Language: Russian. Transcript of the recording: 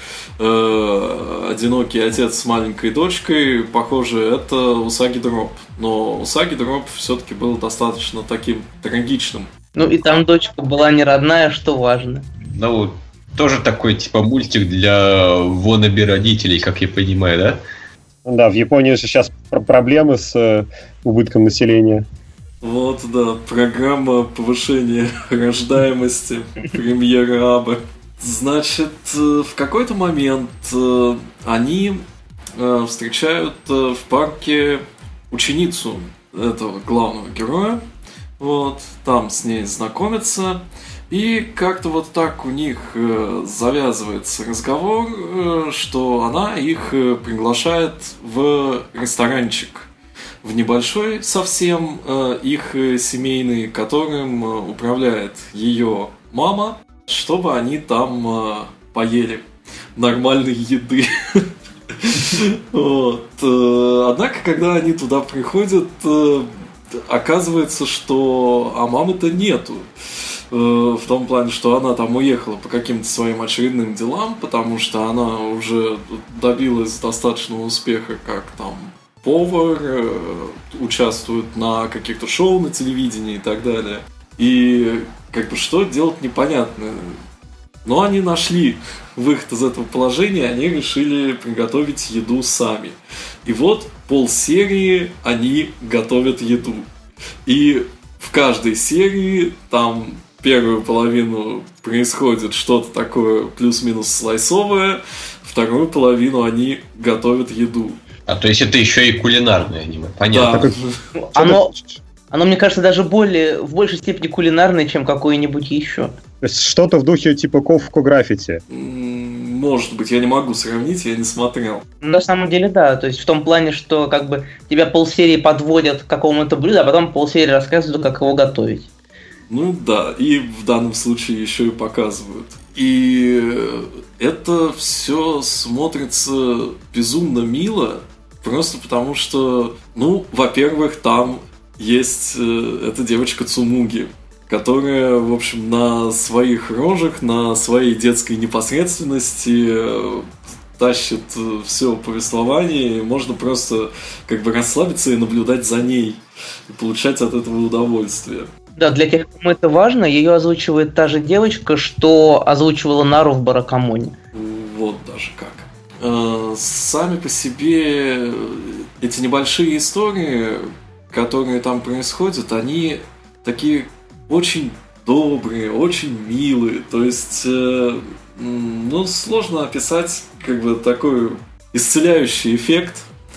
э, одинокий отец с маленькой дочкой, похоже, это Усаги Дроп. Но Усаги Дроп все-таки был достаточно таким трагичным. Ну и там дочка была не родная, что важно. Ну, тоже такой типа мультик для воноби родителей, как я понимаю, да? Да, в Японии же сейчас проблемы с э, убытком населения. Вот, да, программа повышения рождаемости премьера Абы. Значит, э, в какой-то момент э, они встречают в парке ученицу этого главного героя. Вот, там с ней знакомятся. И как-то вот так у них э, завязывается разговор, э, что она их э, приглашает в ресторанчик. в небольшой совсем их семейный, которым управляет ее мама, чтобы они там поели нормальной еды. Однако, когда они туда приходят, оказывается, что а мамы-то нету. Э, в том плане, что она там уехала по каким-то своим очередным делам, потому что она уже добилась достаточного успеха, как там повар, э, участвует на каких-то шоу на телевидении и так далее. И как бы что делать непонятно. Но они нашли выход из этого положения, они решили приготовить еду сами. И вот полсерии они готовят еду. И в каждой серии там первую половину происходит что-то такое плюс-минус слайсовое, вторую половину они готовят еду. А то есть это еще и кулинарное аниме, понятно. Да. Оно, оно, мне кажется, даже более, в большей степени кулинарное, чем какое-нибудь еще. То есть что-то в духе типа Ковку граффити. Может быть, я не могу сравнить, я не смотрел. На самом деле, да. То есть в том плане, что как бы тебя полсерии подводят к какому-то блюду, а потом полсерии рассказывают, как его готовить. Ну да, и в данном случае еще и показывают. И это все смотрится безумно мило, просто потому что, ну, во-первых, там есть э, эта девочка Цумуги, которая, в общем, на своих рожах, на своей детской непосредственности э, тащит э, все повествование, и можно просто как бы расслабиться и наблюдать за ней, и получать от этого удовольствие. Да, для тех, кому это важно, ее озвучивает та же девочка, что озвучивала Нару в Баракамоне. Вот даже как. Э, сами по себе эти небольшие истории, которые там происходят, они такие очень добрые, очень милые. То есть, э, ну, сложно описать как бы такой исцеляющий эффект